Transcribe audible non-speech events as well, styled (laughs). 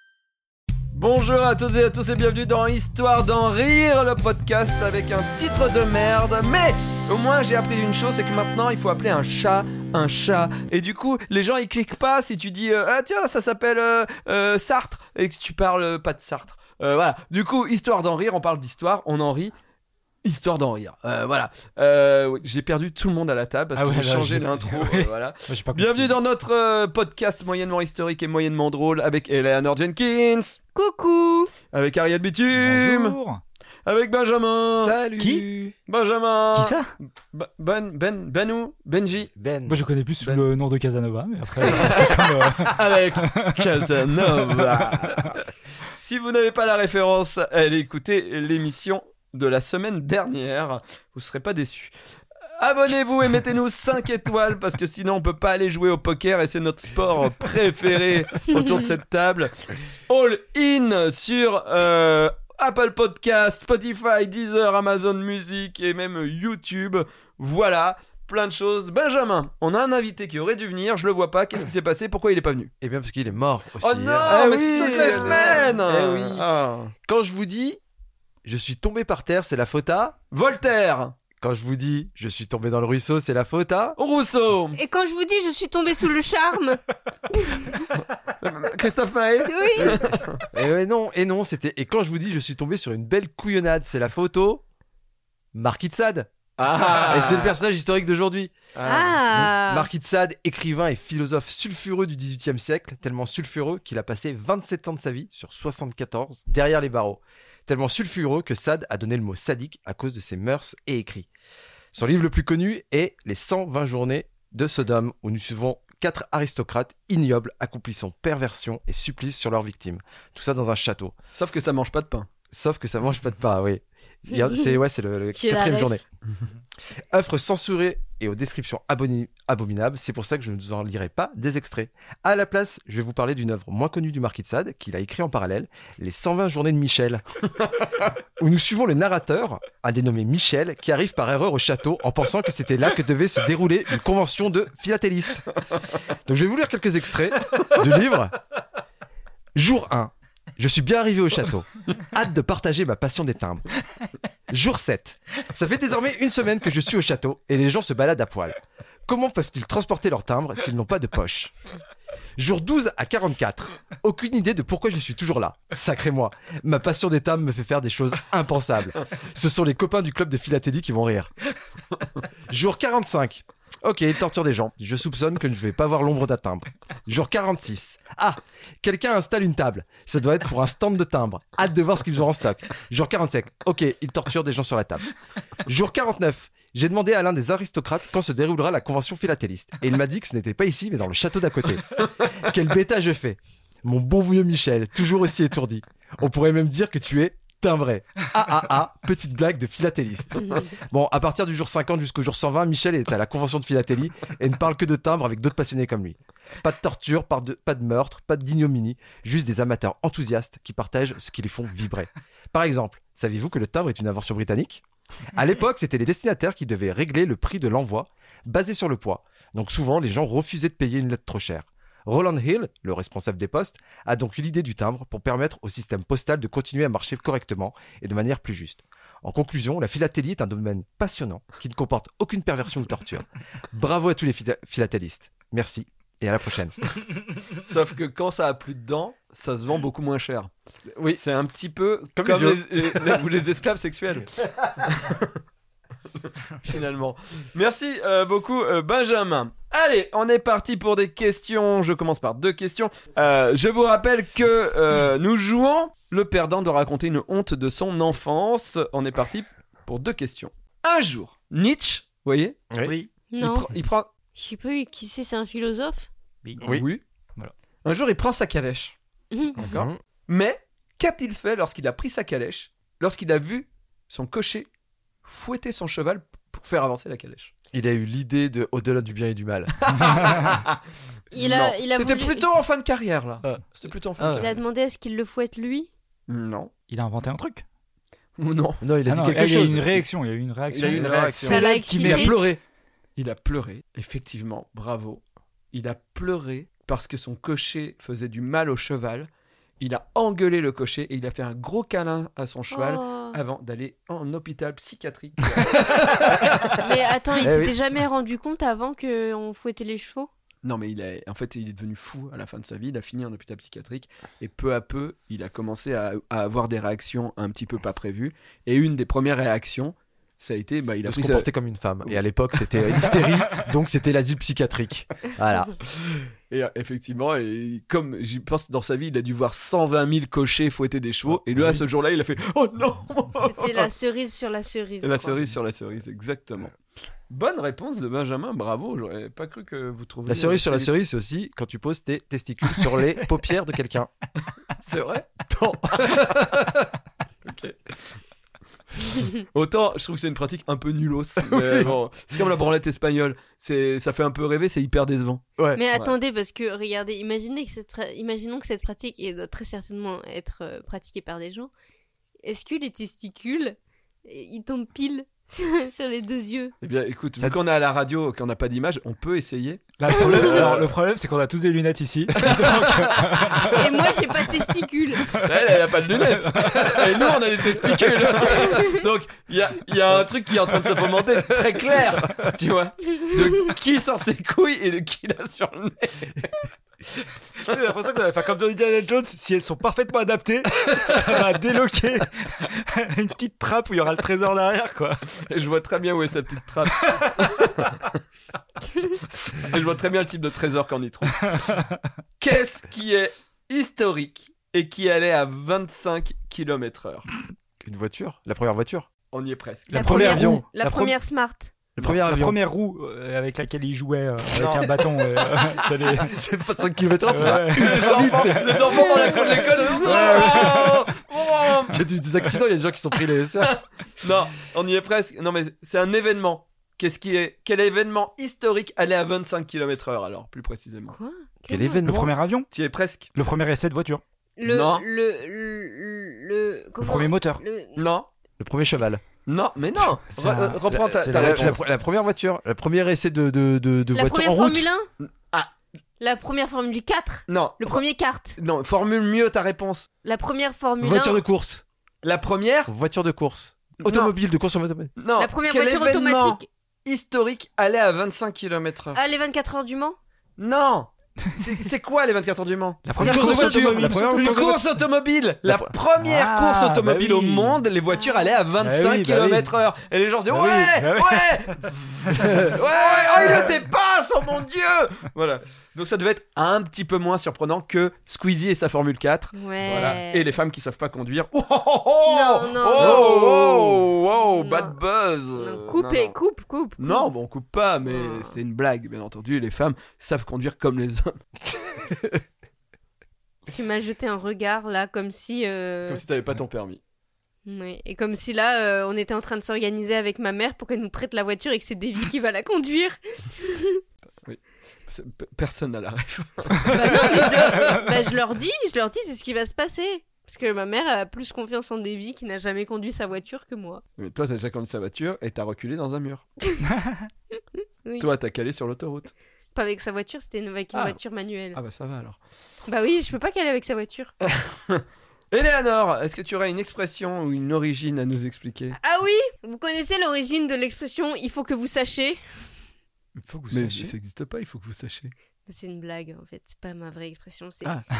Bonjour à toutes et à tous et bienvenue dans Histoire d'en rire, le podcast avec un titre de merde. Mais au moins j'ai appris une chose, c'est que maintenant il faut appeler un chat un chat. Et du coup les gens ils cliquent pas si tu dis euh, ah tiens ça s'appelle euh, euh, Sartre et que tu parles euh, pas de Sartre. Euh, voilà. Du coup Histoire d'en rire, on parle d'histoire, on en rit. Histoire d'en rire. Euh, voilà. Euh, oui, j'ai perdu tout le monde à la table parce Ah que ouais, j'ai là, changé j'ai- (laughs) l'intro. oui. euh, voilà. Moi, j'ai pas compris. Bienvenue dans notre euh, podcast moyennement historique et moyennement drôle avec Eleanor Jenkins, Coucou avec Ariel Bitume, Bonjour. avec Benjamin. Salut Qui Benjamin. Qui ça Ba- Ben Ben Benou Benji Ben. Moi, je connais plus sous Ben. le nom de Casanova, mais après, c'est comme. euh, avec Casanova. si vous n'avez pas la référence, allez écouter l'émission de la semaine dernière, vous serez pas déçus. Abonnez-vous et mettez-nous 5 étoiles parce que sinon on peut pas aller jouer au poker et c'est notre sport préféré autour de cette table. All in sur euh, Apple Podcast, Spotify, Deezer, Amazon Music et même YouTube. Voilà, plein de choses. Benjamin, on a un invité qui aurait dû venir, je le vois pas. Qu'est-ce qui s'est passé Pourquoi il est pas venu Eh bien, parce qu'il est mort aussi. Oh non, Ah mais oui, c'est toutes les euh, semaines eh oui. Ah. Quand je vous dis, je suis tombé par terre, c'est la faute à. Voltaire, Quand je vous dis, je suis tombé dans le ruisseau, c'est la faute à. (laughs) Rousseau, Et quand je vous dis je suis tombée sous le charme, Christophe Maé, (laughs) oui Et eh ouais, non, et non, c'était. Et quand je vous dis, je suis tombé sur une belle couillonnade, c'est la faute au. Marquis de Sade. Ah. Et c'est le personnage historique d'aujourd'hui. Ah Marquis de Sade, écrivain et philosophe sulfureux du XVIIIe siècle, tellement sulfureux qu'il a passé 27 ans de sa vie sur 74 derrière les barreaux. Tellement sulfureux que Sade a donné le mot sadique à cause de ses mœurs et écrits. Son livre le plus connu est Les 120 journées de Sodome, où nous suivons quatre aristocrates ignobles accomplissant perversion et supplice sur leurs victimes. Tout ça dans un château. Sauf que ça mange pas de pain. Sauf que ça mange pas de pain, oui. Il y a- C'est ouais, c'est le, le Tu la quatrième ref. (laughs) journée. Offre censurée et aux descriptions aboni- abominables, c'est pour ça que je ne vous en lirai pas des extraits. À la place, je vais vous parler d'une œuvre moins connue du Marquis de Sade, qu'il a écrit en parallèle, Les 120 journées de (laughs) Michel, où nous suivons le narrateur, un dénommé Michel, qui arrive par erreur au château en pensant que c'était là que devait se dérouler une convention de philatélistes. Donc je vais vous lire quelques extraits du livre. Jour 1. Je suis bien arrivé au château. Hâte de partager ma passion des timbres. Jour 7. Ça fait désormais une semaine que je suis au château et les gens se baladent à poil. Comment peuvent-ils transporter leurs timbres s'ils n'ont pas de poche Jour 12 à 44. Aucune idée de pourquoi je suis toujours là. Sacré moi. Ma passion des timbres me fait faire des choses impensables. Ce sont les copains du club de philatélie qui vont rire. Jour 45. Ok, il torture des gens. Je soupçonne que je ne vais pas voir l'ombre d'un timbre. Jour 46. Ah, quelqu'un installe une table. Ça doit être pour un stand de timbre. Hâte de voir ce qu'ils ont en stock. Jour 45. Ok, il torture des gens sur la table. Jour 49. J'ai demandé à l'un des aristocrates quand se déroulera la convention philatéliste. Et il m'a dit que ce n'était pas ici, mais dans le château d'à côté. Quel bêta je fais. Mon bon vieux Michel, toujours aussi étourdi. On pourrait même dire que tu es timbré. Ah ah ah, petite blague de philatéliste. Bon, à partir du jour 50 jusqu'au jour 120, Michel est à la convention de philatélie et ne parle que de timbre avec d'autres passionnés comme lui. Pas de torture, pas de, pas de meurtre, pas d'ignominie, juste des amateurs enthousiastes qui partagent ce qui les font vibrer. Par exemple, saviez-vous que le timbre est une invention britannique À l'époque, c'était les destinataires qui devaient régler le prix de l'envoi basé sur le poids. Donc souvent, les gens refusaient de payer une lettre trop chère. Roland Hill, le responsable des postes, a donc eu l'idée du timbre pour permettre au système postal de continuer à marcher correctement et de manière plus juste. En conclusion, la philatélie est un domaine passionnant qui ne comporte aucune perversion ou torture. Bravo à tous les phila- philatélistes. Merci et à la prochaine. Sauf que quand ça a plus de dents, ça se vend beaucoup moins cher. Oui. C'est un petit peu comme, Comme les vieux. les, les- les- ou les esclaves (laughs) sexuels. Finalement. Merci euh, beaucoup, euh, Benjamin. Allez, on est parti pour des questions. Je commence par deux questions. Euh, je vous rappelle que euh, nous jouons. Le perdant doit raconter une honte de son enfance. On est parti pour deux questions. Un jour, Nietzsche, vous voyez, (laughs) Oui. Non, il, prend, il prend je sais pas qui c'est, c'est un philosophe oui. (laughs) Oui. oui. Voilà. Un jour, il prend sa calèche. Mhm. D'accord Mhm. Mais qu'a-t-il fait lorsqu'il a pris sa calèche Lorsqu'il a vu son cocher fouetter son cheval pour faire avancer la calèche Il a eu l'idée de au-delà du bien et du mal. Il a- Non. il a C'était voulu- plutôt en fin de carrière, là. Ah. C'était plutôt en fin de (laughs) Il a carrière. demandé à ce qu'il le fouette lui. Non. (laughs) Il a inventé un truc. Ou non. Non, il a Ah dit non, quelque là, chose. Il y a eu une réaction. Il y a eu une réaction. eu une réaction. Ça l'a Qui met excité. à pleurer. Il a pleuré, effectivement, bravo. Il a pleuré parce que son cocher faisait du mal au cheval. Il a engueulé le cocher et il a fait un gros câlin à son cheval Oh. avant d'aller en hôpital psychiatrique. (laughs) Mais attends, il Eh s'était oui. jamais rendu compte avant qu'on fouettait les chevaux non mais il a, en fait il est devenu fou à la fin de sa vie, il a fini en hôpital psychiatrique et peu à peu il a commencé à, à avoir des réactions un petit peu pas prévues et une des premières réactions ça a été bah, il a de se pris sa- comporter comme une femme. Et à l'époque, c'était l'hystérie, donc c'était l'asile psychiatrique. Ah Voilà. Et euh, effectivement, et comme je pense dans sa vie, il a dû voir 120 000 cochers fouetter des chevaux. Et là, à ce jour-là, il a fait Oh non (laughs) C'était la cerise sur la cerise. La quoi. cerise sur la cerise, exactement. Bonne réponse de Benjamin, bravo. J'aurais pas cru que vous trouviez. La cerise sur la C'est- cerise, c'est aussi quand tu poses tes testicules sur les paupières de quelqu'un. C'est vrai Non. (laughs) Ok. Autant, je trouve que c'est une pratique un peu nulos. (laughs) mais bon, c'est comme la branlette espagnole. C'est, ça fait un peu rêver, c'est hyper décevant. Mais attendez, parce que regardez, imaginez que cette pra- imaginons que cette pratique et doit très certainement être euh, pratiquée par des gens. Est-ce que les testicules, euh, ils tombent pile (laughs) sur les deux yeux Eh bien, écoute, Ça- vu qu'on est à la radio, qu'on n'a pas d'image, on peut (laughs) essayer. Là, le problème, alors, le problème, c'est qu'on a tous des lunettes ici. (laughs) Et moi, j'ai pas de testicules. Elle, elle a pas de lunettes. (laughs) Et nous, on a des testicules. (laughs) Donc, il y a, il y a un truc qui est en train de se fomenter très clair, tu vois. De qui sort ses couilles et de qui l'a sur le nez. J'ai l'impression que ça va faire comme dans Indiana Jones. Si elles sont parfaitement adaptées, (laughs) ça va déloquer (laughs) une petite trappe où il y aura le trésor derrière, quoi. Et je vois très bien où est sa petite trappe. et je vois très bien le type de trésor qu'on y trouve. Qu'est-ce qui est historique et qui allait à 25 km/h Une voiture La première voiture On y est (laughs) presque. La première avion. La, La première smart. Le premier La avion première roue euh, avec laquelle il jouait euh, Non. avec un bâton. euh, t'as les- (laughs) euh, C'est 25 km h ça va. Ouais. Les enfants, les enfants dans la cour de l'école. Oh, oh. Il y a du- des accidents, il y a des gens qui sont pris les SR. Non, on y est presque. Non, mais c'est un événement. Qu'est-ce qui est Quel événement historique allait à 25 km/h alors, plus précisément Quoi Quel Comment Le événement premier avion, Tu y es presque le premier essai de voiture, Le, Non. Le, le, le, le comment premier moteur. Le- Non, Le premier cheval non, mais non. C'est Re- un- euh, reprends ta, c'est ta la, réponse. la- la première voiture, le premier essai de, de, de, de la voiture première en route. Formule 1 Ah. La première Formule 4 Non, Le premier kart non. Formule mieux ta réponse. La première Formule 1 Voiture de course. La première. Voiture de course. Automobile de course en automobile. Non. La première Quel voiture événement automatique Historique allait à 25 km/h. Ah, les 24 heures du Mans Non. C'est c'est quoi les 24 heures du Mans La Une première course de course voiture. automobile. La première Une course de course automobile La La pre- première Ah, course bah automobile au oui. monde, les voitures allaient à 25 Bah oui, bah oui. km/h. Et les gens disaient Bah oui, Ouais bah oui. Ouais (laughs) Ouais Oh, il le dépasse Oh mon dieu Voilà. Donc ça devait être un petit peu moins surprenant que Squeezie et sa Formule 4. Ouais. Voilà. Et les femmes qui savent pas conduire. Oh oh oh Euh. Non, non, Oh, oh, oh, Non. Bad buzz Non, coupe, Euh, Non, et- non. coupe, coupe, coupe. Non, bon, on coupe pas, mais Euh. c'est une blague, bien entendu. Les femmes savent conduire comme les hommes. Tu m'as jeté un regard là, comme si. euh, Comme si t'avais pas ton permis. ouais. Et comme si là, euh, on était en train de s'organiser avec ma mère pour qu'elle nous prête la voiture et que c'est Davy qui va la conduire. C'est- pe- Personne n'a la ref. bah non, mais je, leur... bah, je leur dis, je leur dis, c'est ce qui va se passer. Parce que ma mère a plus confiance en Davy qui n'a jamais conduit sa voiture que moi. (laughs) Mais toi, t'as déjà conduit sa voiture et t'as reculé dans un mur. (laughs) Oui. Toi, t'as calé sur l'autoroute. Pas avec sa voiture, c'était une... avec une Ah. voiture manuelle. Ah bah ça va alors. Bah oui, je peux pas qu'elle avec sa voiture. Eleanor, est-ce que tu aurais une expression ou une origine à nous expliquer Ah oui Vous connaissez l'origine de l'expression il faut que vous sachiez Il faut que vous Mais sachiez. ça n'existe pas, il faut que vous sachiez. Bah, C'est une blague en fait, c'est pas ma vraie expression. C'est Ah.